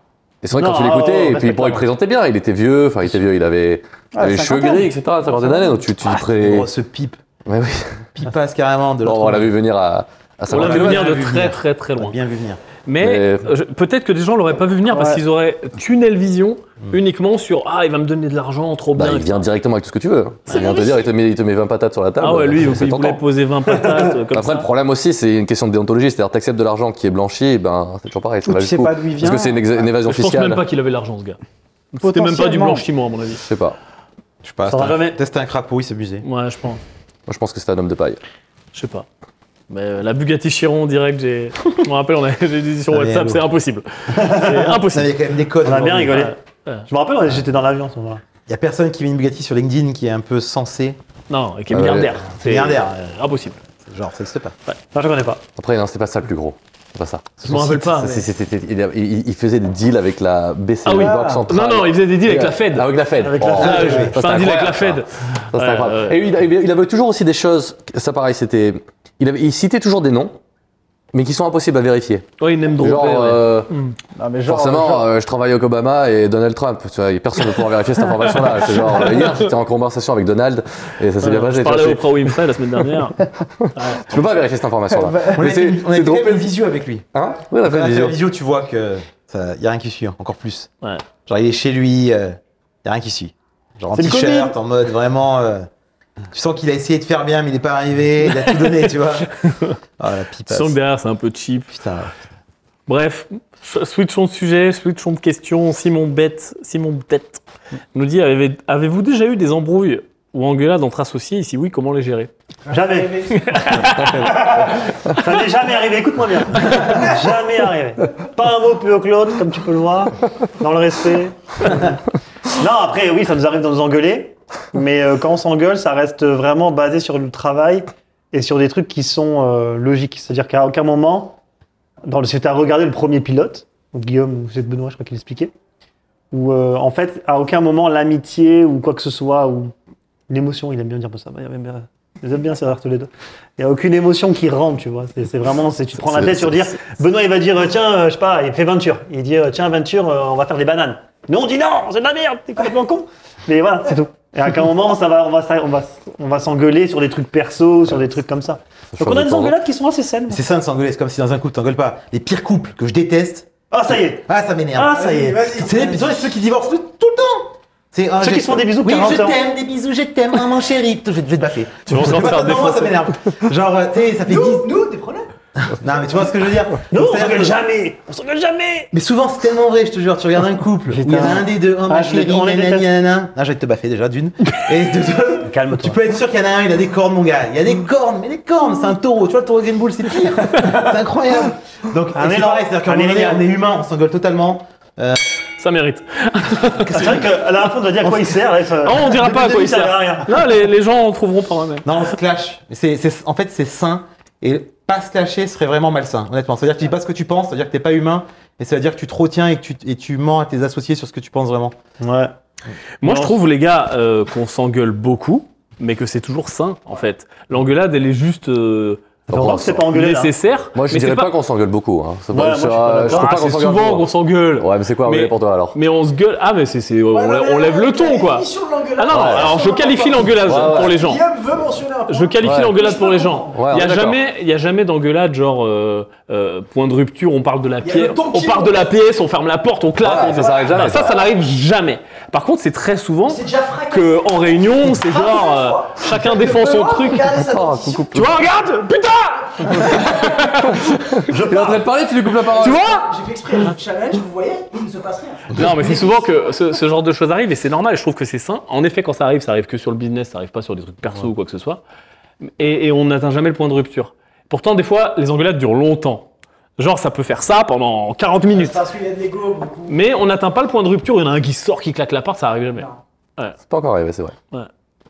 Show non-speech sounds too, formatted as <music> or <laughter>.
Et c'est vrai, que quand Non, tu ah, l'écoutais, ouais, et puis bon, il respectable. présentait bien, il était vieux, enfin, il était vieux, il avait, il avait les cheveux cinquantaine. gris, etc., cinquantaine d'années, donc tu, tu dis très. Oh, ce pipe. Ouais, oui. Pipasse carrément de l'autre. Bon, on l'a vu venir à, à on l'a 50 vu venir on l'a de vu très venir. très très On l'a loin. bien vu venir. Mais, Mais- euh, je- peut-être que des gens l'auraient pas vu venir parce Ouais. qu'ils auraient tunnel vision uniquement sur ah il va me donner de l'argent trop Bah, bien. il vient directement avec tout ce que tu veux. hein. Il vient te dire, il te, met, il te met 20 patates sur la table. ah ouais lui il, c'est il voulait tentant. poser 20 patates euh, comme Après, ça. le problème aussi, c'est une question de déontologie. C'est-à-dire, t'acceptes de l'argent qui est blanchi, et ben, c'est toujours pareil. ça Ou va tu sais jusqu'où. pas d'où il Parce vient. que c'est une, exa- une évasion Je pense fiscale. même pas qu'il avait l'argent ce gars. C'était même pas du Potentiellement. blanchiment à mon avis. Je sais pas. Je sais pas. Ça va c'était un- jamais. peut-être c'était un crapaud, il s'amusait. Ouais je pense. Moi, je pense que c'est un homme de paille. Je sais pas. Mais euh, la Bugatti Chiron direct j'ai. <laughs> Je me rappelle on avait j'ai dit sur Allez, WhatsApp allô. c'est impossible. C'est Ça impossible. avait quand même des codes. On a bien aujourd'hui. rigolé. Ouais. Je me rappelle, on- j'étais dans l'avion à ce moment-là. Il y a personne qui met une Bugatti sur LinkedIn qui est un peu sensé. Non et qui est Ah ouais. milliardaire. C'est Milliardaire. euh, impossible. Genre, ça existe pas. Non, je connais pas. Après, non, c'est pas ça le plus gros. C'est pas ça. Je me rappelle pas. Ça, mais- c'est- c'était- il, a- il- il faisait des deals avec la BCE, Ah oui. Banque Centrale. Non non il faisait des deals avec la Fed. Ah, avec la Fed. Avec la Oh, Fed, Ah, ça, oui, ouais. je c'est fais un deal avec la incroyable, ça. Fed. Ça, c'est Ouais, incroyable. ouais. Et il avait, il avait toujours aussi des choses, ça pareil, c'était. Il, avait- il citait toujours des noms, mais qui sont impossibles à vérifier. Ouais, Oh, il n'aime Genre, dropper, ouais. euh, Non, mais genre, forcément, genre- euh, je travaille avec Obama et Donald Trump. Tu vois, et personne ne pourra vérifier cette <laughs> information-là. C'est genre, euh, hier, j'étais en conversation avec Donald et ça s'est bien Je passé. Tu, vois, parlais à c'est- Oprah Winfrey la semaine <laughs> dernière. tu peux pas vérifier cette information-là. On Mais a fait c'est une- on a c'est fait quand drôle. même une visio avec lui. Hein Oui, Quand on on a fait une a fait la vidéo. visio, tu vois que ça, y a rien qui suit, hein, encore plus. Ouais. Genre, il est chez lui, euh, y a rien qui suit. Genre en C'est le t-shirt, en mode vraiment. euh, tu sens qu'il a essayé de faire bien, mais il n'est pas arrivé, il a tout donné, <laughs> tu vois. Ah, la pipasse. Sans que derrière, c'est un peu cheap. Putain. Bref, s- switchons de sujet, switchons de question. Simon Bête, Simon Bête nous dit avez- avez-vous déjà eu des embrouilles ou engueulades entre associés Et si oui, comment les gérer Jamais. ça n'est jamais arrivé, écoute-moi bien. jamais arrivé. Pas un mot plus haut que l'autre, comme tu peux le voir, dans le respect. non, après, oui, ça nous arrive de nous engueuler, mais euh, quand on s'engueule, ça reste vraiment basé sur le travail et sur des trucs qui sont euh, logiques. C'est-à-dire qu'à aucun moment, dans le, c'était à regarder le premier pilote, donc Guillaume ou c'est Benoît, je crois qu'il expliquait, où euh, en fait, à aucun moment, l'amitié ou quoi que ce soit, ou l'émotion, il aime bien dire ça, il aime bien, ils aiment bien César Toledo. Il n'y a aucune émotion qui rentre, tu vois. C'est c'est vraiment, c'est- tu te prends la C'est- tête sur c'est- dire, Benoît, il va dire, euh, tiens, euh, je sais pas, il fait Venture. Il dit, euh, tiens, Venture, euh, on va faire des bananes. Nous, on dit non, c'est de la merde, t'es complètement con. Mais voilà, c'est tout. Et à quel moment, ça va, on va, s'a- on va, on va s'engueuler sur des trucs perso, sur des trucs comme ça. Donc on a des engueulades qui sont assez saines. hein. C'est ça de s'engueuler, c'est comme si dans un couple t'engueules pas. Les pires couples que je déteste, Ah, ça y est. ah ça m'énerve. Ah, ça y est. C'est les- c'est ceux qui divorcent tout tout le temps. C'est, ah, Ceux j'ai- qui se font des bisous Oui, 40 je ans. t'aime, des bisous, je t'aime, ah, mon chéri. Putain, Je vais je vais te baffer. Tu vas encore Je sais te pas, faire non, moi, ça défoncer. m'énerve. Genre, euh, tu sais, ça fait 10. nous, des problèmes Non, mais tu vois ce que je veux dire Nous, Donc, on c'est-à-dire s'engueule que- jamais. On s'engueule jamais. Mais souvent, c'est tellement vrai, je te jure. Tu regardes un couple, où il y en a un des deux, oh ma Ah, je les- chérie, on les nanani, déteste. nanana. Ah, je vais te baffer déjà d'une. Et de deux, Calme-toi. tu peux être sûr qu'il y en a un, il a des cornes, mon gars. Il y a des cornes, mais des cornes, c'est un taureau. Tu vois, le taureau Green Bull, c'est pire. C'est incroyable. Donc, Un et c'est élan. pareil, c'est-à-dire qu'à un Un moment donné, élan. on est humain, on s'engueule totalement. Ça mérite. C'est vrai qu'à la fin, on doit dire à quoi il sert. là, ça- Oh, on dira <laughs> Début pas à quoi il 2000, ça sert. sert à rien. Là, les, les gens en trouveront hein. par eux-mêmes. Non, on se clash. Mais c'est- c'est- en fait, c'est sain. Et pas se clasher serait vraiment malsain, honnêtement. C'est-à-dire que tu dis pas ce que tu penses, c'est-à-dire que t'es pas humain. Et ça veut dire que tu te retiens et que tu, et tu mens à tes associés sur ce que tu penses vraiment. Ouais. Moi, Non. je trouve, les gars, euh, qu'on s'engueule beaucoup, mais que c'est toujours sain, en fait. L'engueulade, elle est juste. euh, Ça fait longtemps que c'est pas engueulé. là. nécessaire. Moi, je mais dirais c'est pas, qu'on s'engueule beaucoup. Hein. C'est Voilà, pas, moi, je suis pas je, Ah, trouve pas qu'on c'est s'engueule souvent qu'on beaucoup. s'engueule. Ouais, mais c'est quoi Mais- engueuler pour toi alors Mais on se gueule. Ah, mais c'est, c'est- on, Ouais, non, mais on lève la le ton, quoi. définition de l'engueulade. Ah non, Ouais. alors je qualifie l'engueulade Ouais, ouais. pour les gens. Guillaume veut mentionner un point. Je qualifie Ouais. l'engueulade pour les gens. Ouais, Il on y est a d'accord. jamais, il y a jamais d'engueulade genre euh, euh, point de rupture. On parle de la y a pièce, le ton on qui parle monte. de la pièce, on ferme la porte, on claque. Ouais, on- ça, ça arrive jamais, Non, Ça, ça. ça n'arrive jamais. Par contre, c'est très souvent C'est déjà fracassé. que en <laughs> réunion, c'est Ah, genre c'est euh, fort. chacun défend son Benoît, truc. regardez sa Attends, dentition. Tu vois, regarde, putain, Il est en train de parler, tu lui coupes la parole. tu vois. J'ai fait exprès, le challenge, vous voyez, il ne se passe rien. Non, mais c'est souvent que ce, ce genre de choses arrive et c'est normal. Je trouve que c'est sain. En effet, quand ça arrive, ça arrive que sur le business, ça arrive pas sur des trucs perso ou quoi que ce soit. Et, et on n'atteint jamais le point de rupture. Pourtant, des fois, les engueulades durent longtemps. Genre, ça peut faire ça pendant 40 minutes. Parce qu'il y a de l'ego, beaucoup. Mais on n'atteint pas le point de rupture. Il y en a un qui sort, qui claque la porte, ça arrive jamais. C'est pas encore arrivé, c'est vrai. Ouais.